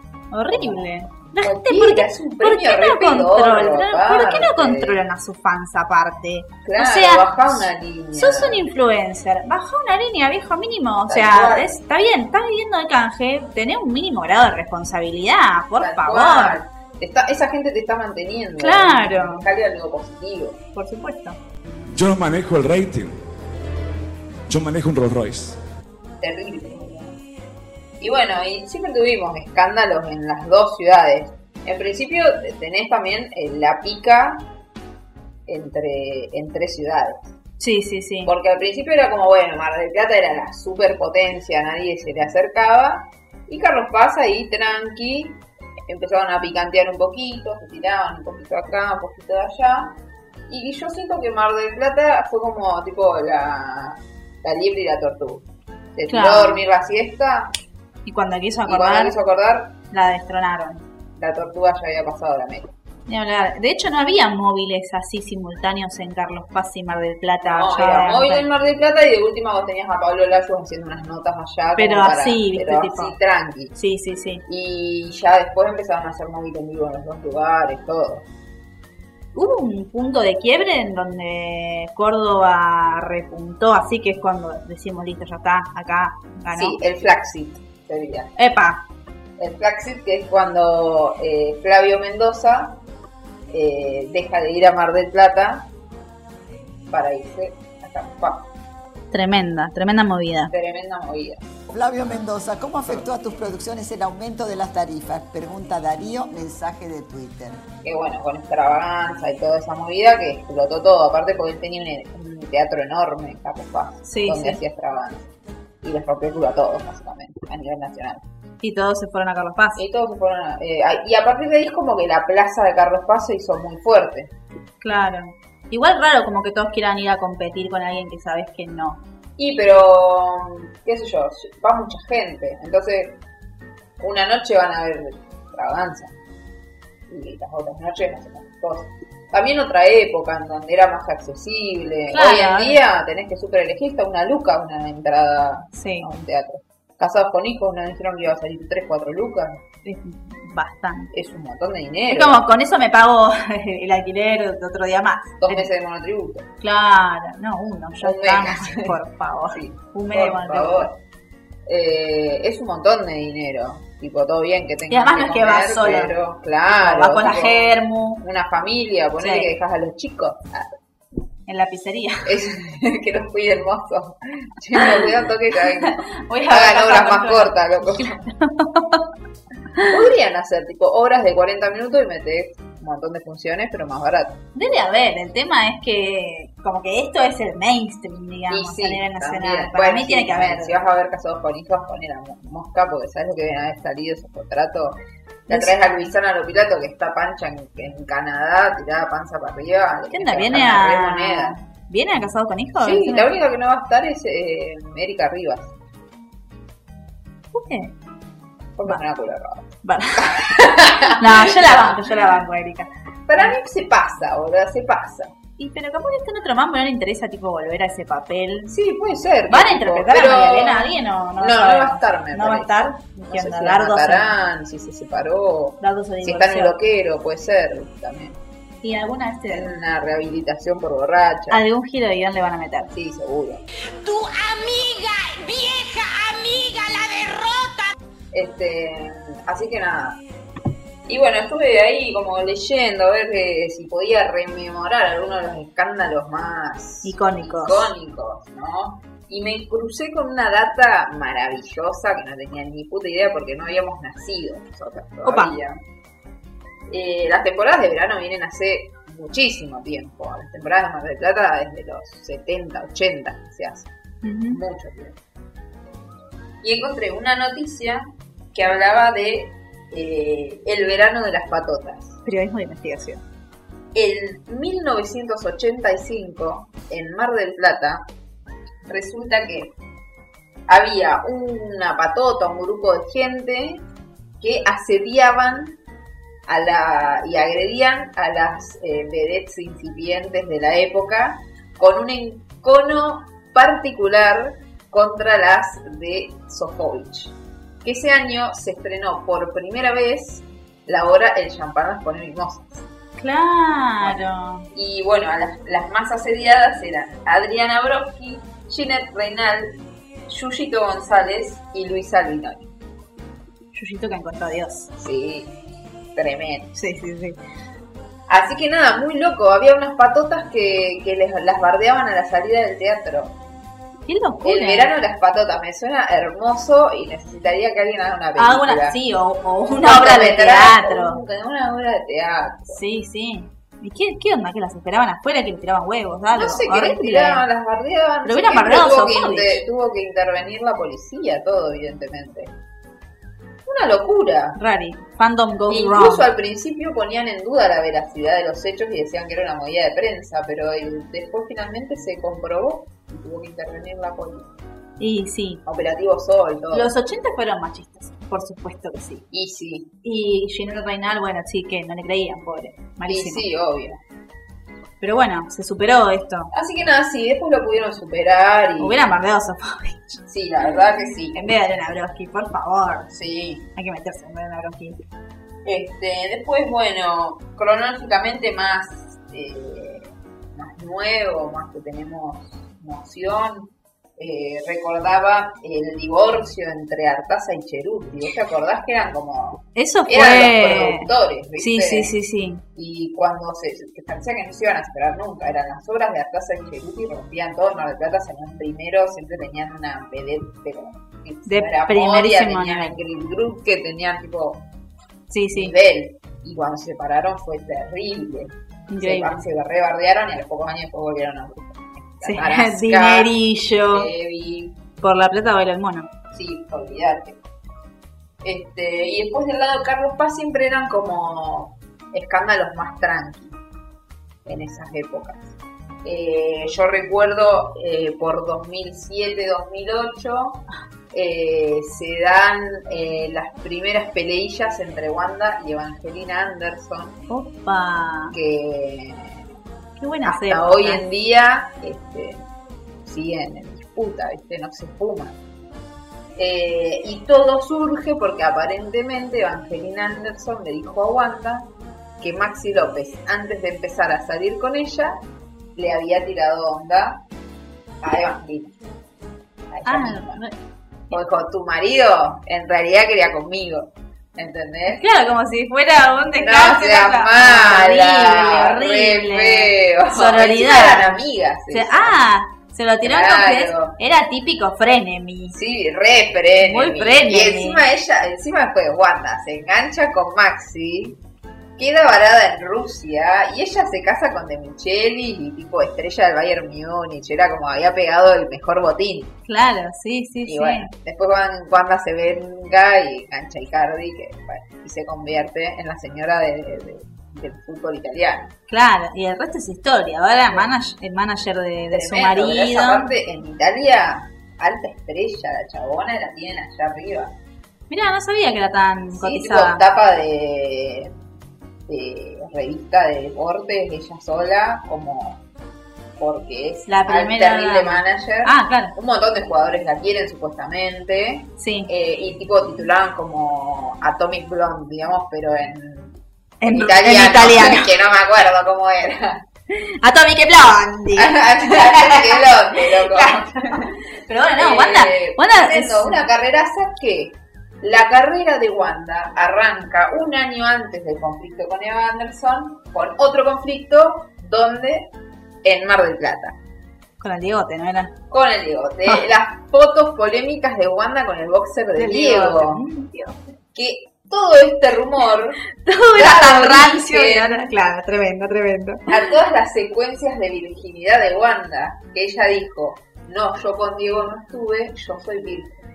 Horrible. La gente, Cualquiera, ¿por qué, es un por premio qué no re pedorro, controlan? ¿Por qué no aparte. controlan a sus fans aparte? Claro, o sea, bajá una línea. sos un influencer, baja una línea, viejo mínimo. O Tal sea, cual. es- está bien, estás viviendo de canje, tenés un mínimo grado de responsabilidad, por Tal favor. cual. Te está- esa gente te está manteniendo. Claro. Buscale algo positivo. Por supuesto. Yo no manejo el rating. Yo manejo un Rolls Royce. Terrible. Y bueno, y siempre tuvimos escándalos en las dos ciudades. En principio tenés también eh, la pica entre, entre ciudades. Sí, sí, sí. Porque al principio era como, bueno, Mar del Plata era la superpotencia, nadie se le acercaba. Y Carlos Paz ahí, tranqui, empezaron a picantear un poquito, se tiraban un poquito acá, un poquito de allá. Y yo siento que Mar del Plata fue como, tipo, la, la liebre y la tortuga. Se tiró Claro. a dormir la siesta Y cuando quiso y cuando acordar, quiso acordar, la destronaron. la tortuga ya había pasado la meta. Ni hablar. De hecho, no había móviles así simultáneos en Carlos Paz y Mar del Plata. No, Ah, ya era de- móvil en Mar del Plata y de última vos tenías a Pablo Lazo haciendo unas notas allá. como Pero para- así, viste, pero tipo- así, tranqui. Sí, sí, sí. Y ya después empezaron a hacer móvil en vivo en los dos lugares, todo. Hubo un punto de quiebre en donde Córdoba repuntó, así que es cuando decimos, listo, ya está, acá, ganó. Sí, el Flagship sería. Epa, El Flagship que es cuando eh, Flavio Mendoza eh, deja de ir a Mar del Plata para irse a Campá. tremenda, tremenda movida. Tremenda movida. Flavio Mendoza, ¿cómo afectó a tus producciones el aumento de las tarifas? Pregunta Darío, mensaje de Twitter. Que bueno, con extravaganza y toda esa movida que explotó todo. Aparte porque él tenía un, un teatro enorme en Capo Paz, Sí, donde sí. hacía extravaganza. Y les rompió el culo a todos, básicamente, a nivel nacional. Y todos se fueron a Carlos Paz. Y todos se fueron a- eh, a- y a partir de ahí es como que la plaza de Carlos Paz se hizo muy fuerte. Claro. Igual raro como que todos quieran ir a competir con alguien que sabes que no. Y pero, qué sé yo, va mucha gente. Entonces, una noche van a ver extravaganza. Y las otras noches no sé cuántas cosas. También otra época en donde era más accesible. Claro. Hoy en día tenés que super elegir hasta una luca una entrada Sí. a un teatro. Casados con hijos nos dijeron que iba a salir 3, 4 lucas. Es bastante. Es un montón de Es dinero. como, con eso me pago el alquiler de otro día más. Dos meses de monotributo. Claro, no, uno, ya Un mes. estamos, por favor. Sí, Un mes de Por mandato. favor. Eh, es un montón de dinero. Tipo, todo bien que tengas. Y además no es que comer, vas solo. pero, claro. Vas con la tipo, germu, Una familia, ponele Sí. que dejas a los chicos. Ah, en la pizzería. es- que los cuide el mozo. Che, me cuidan toque que vengo. Voy a Hagan ver obras Casa más Control. cortas, loco. Podrían hacer tipo obras de 40 minutos y meter un montón de funciones, pero más barato. Debe haber, el tema es que como que esto es el mainstream, digamos, Y sí, a nivel nacional. también. Para Bueno, mí sí, tiene que también. haber. Si vas a ver casados con hijos, poner a Mo- Mosca, porque sabes lo que deben haber salido esos contratos. La No traes a Luisana Lopilato, que está pancha en, en Canadá, tirada panza para arriba. le ¿Qué onda? bajan ¿Viene la re a, moneda. ¿Viene a casado con hijos? Sí, la única que no va a estar es eh, Erika Rivas. ¿Por qué? Porque Va. es una culo roja. Vale. no, yo la banco, yo la banco, Erika. Para mí se pasa, boludo, se pasa. Y pero capaz que está en otro mambo, no le interesa tipo volver a ese papel. Sí, puede ser. ¿Van a tipo, interpretar pero- a María Elena a alguien o no? No, no sabemos? va a estar, me No va a parece. estar. No ¿Qué sé onda? si la Lardo se- matarán, si se separó, Lardo se si está en el divorció. loquero, puede ser también. Y alguna vez te- Tienen una rehabilitación por borracha. algún giro de guión le van a meter. Sí, seguro. Tu amiga, vieja amiga, la derrota. Este, así que nada. Y bueno, estuve ahí como leyendo a ver eh, si podía rememorar alguno de los escándalos más Icónicos. icónicos, ¿no? Y me crucé con una data maravillosa que no tenía ni puta idea porque no habíamos nacido nosotras todavía. Eh, las temporadas de verano vienen hace muchísimo tiempo. Las temporadas de Mar del Plata desde los 70, 80 que se hacen Ujú. mucho tiempo. Y encontré una noticia que hablaba de eh, el verano de las patotas. Periodismo de investigación. En 1985, en Mar del Plata, resulta que había una patota, un grupo de gente que asediaban a la, y agredían a las eh, vedettes incipientes de la época con un encono particular contra las de Sofovich, que ese año se estrenó por primera vez la hora el champán las pone mimosas. Claro. Y bueno, a las, las más asediadas eran Adriana Broski, Ginette Reinal, Yuyito González y Luisa Albinoni. Yuyito que encontró a Dios. Sí, tremendo. Sí, sí, sí. Así que nada, muy loco. Había unas patotas que, que les, las bardeaban a la salida del teatro. Qué locura. El verano de las patotas me suena hermoso y necesitaría que alguien haga una película. Ah, bueno, sí, o, o una obra de cortometraje, teatro. un- Una obra de teatro. Sí, sí. ¿Y qué, qué onda? ¿Que las esperaban afuera? ¿Que le tiraban huevos? Algo? No sé qué les Horrible. tiraban, las bardeaban. Ah, sí, Pero hubieran bardeado tuvo a que, Sofovich. inter- tuvo que intervenir la policía, todo, evidentemente. Una locura. Rari. Fandom goes Incluso wrong. al principio ponían en duda la veracidad de los hechos y decían que era una movida de prensa, pero el- después finalmente se comprobó y tuvo que intervenir la policía. Y sí. Operativo Sol, todo. Los 80 fueron machistas, por supuesto que sí. Y sí, Y General Reinal, bueno, sí, que no le creían, pobre. y Malísimo. sí, obvio. Pero bueno, se superó esto. Así que nada, sí, después lo pudieron superar y... Hubieran bardeado a Sofovich. Sí, la verdad que sí. En vez de Elena Broski, por favor. Sí. Hay que meterse en Elena Broski. Este, después, bueno, cronológicamente más, eh, más nuevo, más que tenemos noción, eh, recordaba el divorcio entre Artaza y Cheruti. ¿Vos te acordás que eran como... Eso fue. Eran los productores, ¿viste? sí, sí, sí, sí. Y cuando se que parecía que no se iban a separar nunca, eran las obras de Artaza y Cheruti, rompían todo, Mar del Plata salían primero, siempre tenían una vedette, pero... que De no era primerísimo tenían nivel. Grill Group, que tenían tipo Sí, sí. nivel. Y cuando se separaron fue terrible. Se, Increíble. bar- se rebardearon y a los pocos años después volvieron a Sí. Tarasca, eh, Dinerillo. Debbie, Por la plata baila el mono. sí, olvidate. Este, y después del lado de Carlos Paz siempre eran como escándalos más tranqui en esas épocas. Eh, yo recuerdo eh, por 2007-2008 eh, se dan eh, las primeras peleillas entre Wanda y Evangelina Anderson Opa. que Qué buena hasta época. hoy en día este, siguen en disputa, ¿viste? no se fuman. Eh, y todo surge porque aparentemente Evangelina Anderson le dijo a Wanda que Maxi López, antes de empezar a salir con ella, le había tirado onda a Evangelina. A ella Ah, misma. re- O dijo, tu marido en realidad quería conmigo, ¿entendés? claro, como si fuera un No descanso. seas mala. Horrible, horrible. re feo. Sororidad. Eran amigas. O sea, esas. ah, se lo tiró Claro. entonces. Era típico frenemy. Sí, re frenemy. Muy frenemy. Y encima ella, encima fue Wanda, se engancha con Maxi, queda varada en Rusia y ella se casa con De Micheli y tipo estrella del Bayern Múnich. Era como había pegado el mejor botín. Claro, sí, sí, Y sí. bueno, después Wan- Wanda se venga y engancha a Icardi que, bueno, y se convierte en la señora de- de- del fútbol italiano. Claro, y el resto es historia. Ahora manag- el manager de, de su Tremendo, pero marido. esa parte, en Italia, alta estrella, la chabona la tienen allá arriba. Mirá, no sabía que era tan Sí, tipo cotizada. tapa de, de revista de deportes, ella sola, como porque es La al- primera terrible dama. manager. Ah, claro, Un montón de jugadores la quieren supuestamente. sí. eh, y tipo titulaban como Atomic Blonde, digamos, pero en, en, en italiano, italiano. que no me acuerdo cómo era. Atomic Blondie. Atomic Blonde, loco. Pero bueno, no, Wanda, Eh, Wanda es- tremendo, una carreraza que la carrera de Wanda arranca un año antes del conflicto con Eva Anderson, con otro conflicto, donde en Mar del Plata, con el Diegote, ¿no era? con el Diego. De Ah. las fotos polémicas de Wanda con el boxer de Del Diego, Diegote. Mm, Dios. que todo este rumor Todo era Claro, tan rancio. dicen. y ahora- Claro, tremendo, tremendo. a todas las secuencias de virginidad de Wanda, que ella dijo, no, yo con Diego no estuve, yo soy virgen.